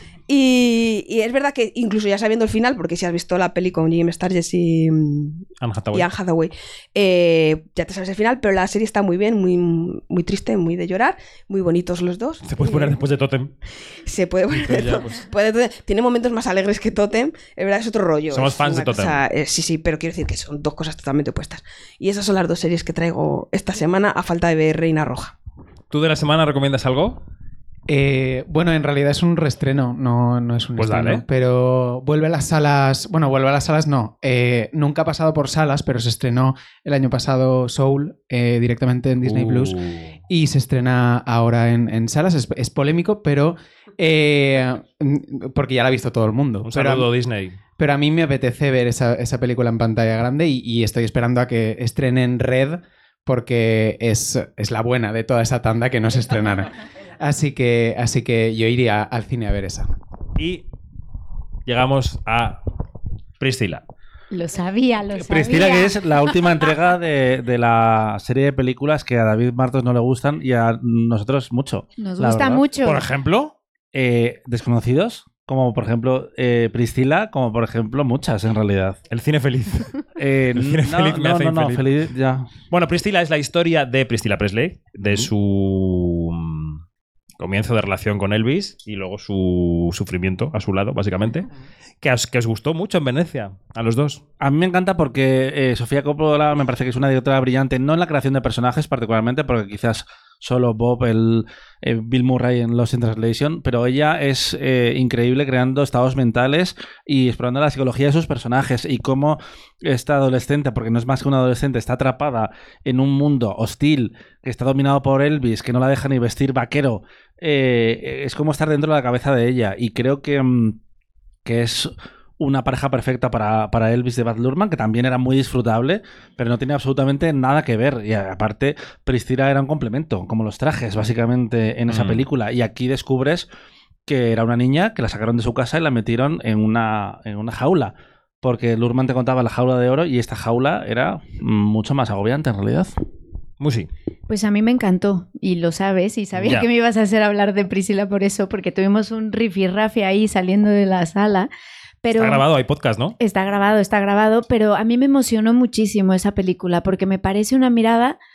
Y, y es verdad que incluso ya sabiendo el final, porque si has visto la peli con Jim Sturges y, Anne Hathaway. y Anne Hathaway, eh, ya te sabes el final, pero la serie está muy bien, muy, muy triste, muy de llorar, muy bonitos los dos. Se puede poner después de Totem. Se puede poner. Ya, pues. puede- tiene momentos más alegres que Totem. Es verdad, es otro rollo. Somos fans de Totem. cosa- eh, sí, sí, pero quiero decir que son dos cosas totalmente opuestas. Y esas son las dos series que traigo esta semana a falta de ver Reina Roja. ¿Tú de la semana recomiendas algo? Eh, bueno, en realidad es un reestreno, no, no es un Pues estreno. dale. Pero vuelve a las salas. Bueno, vuelve a las salas, no. Eh, nunca ha pasado por salas, pero se estrenó el año pasado Soul eh, directamente en Disney Uh. Plus. Y se estrena ahora en, en salas. Es, es polémico, pero. porque ya la ha visto todo el mundo. Un Pero a- saludo, Disney. pero a mí me apetece ver esa, esa película en pantalla grande y, y estoy esperando a que estrenen Red porque es, es la buena de toda esa tanda que no se estrenaron. Así que, así que yo iría al cine a ver esa. Y llegamos a Priscila. Lo sabía, lo sabía. Priscila, que es la última entrega de, de la serie de películas que a David Martos no le gustan y a nosotros mucho. Nos gusta verdad. mucho. Por ejemplo, Eh, desconocidos, como por ejemplo eh, Priscila, como por ejemplo muchas en realidad. el cine feliz. Eh, El cine no, feliz me no, hace no, infeliz. feliz, ya. Bueno, Priscila es la historia de Priscila Presley, de su comienzo de relación con Elvis y luego su sufrimiento a su lado, básicamente. Que os, que os gustó mucho en Venecia, a los dos. A mí me encanta porque eh, Sofía Coppola me parece que es una directora brillante, no en la creación de personajes particularmente, porque quizás solo Bob, el eh, Bill Murray en Lost in Translation, pero ella es eh, increíble creando estados mentales y explorando la psicología de sus personajes y cómo esta adolescente, porque no es más que una adolescente, está atrapada en un mundo hostil que está dominado por Elvis, que no la deja ni vestir vaquero, eh, es como estar dentro de la cabeza de ella. Y creo que... mm, que es una pareja perfecta para, para Elvis de Bad Luhrmann, que también era muy disfrutable, pero no tiene absolutamente nada que ver. Y aparte, Priscila era un complemento, como los trajes, básicamente, en esa Mm. película. Y aquí descubres que era una niña que la sacaron de su casa y la metieron en una, en una jaula. Porque Luhrmann te contaba la jaula de oro y esta jaula era mucho más agobiante en realidad. Musi. Pues a mí me encantó, y lo sabes, y sabía que me ibas a hacer hablar de Priscila por eso, porque tuvimos un rifirrafe ahí saliendo de la sala. Pero Está grabado, hay podcast, ¿no? Está grabado, está grabado, pero a mí me emocionó muchísimo esa película porque me parece una mirada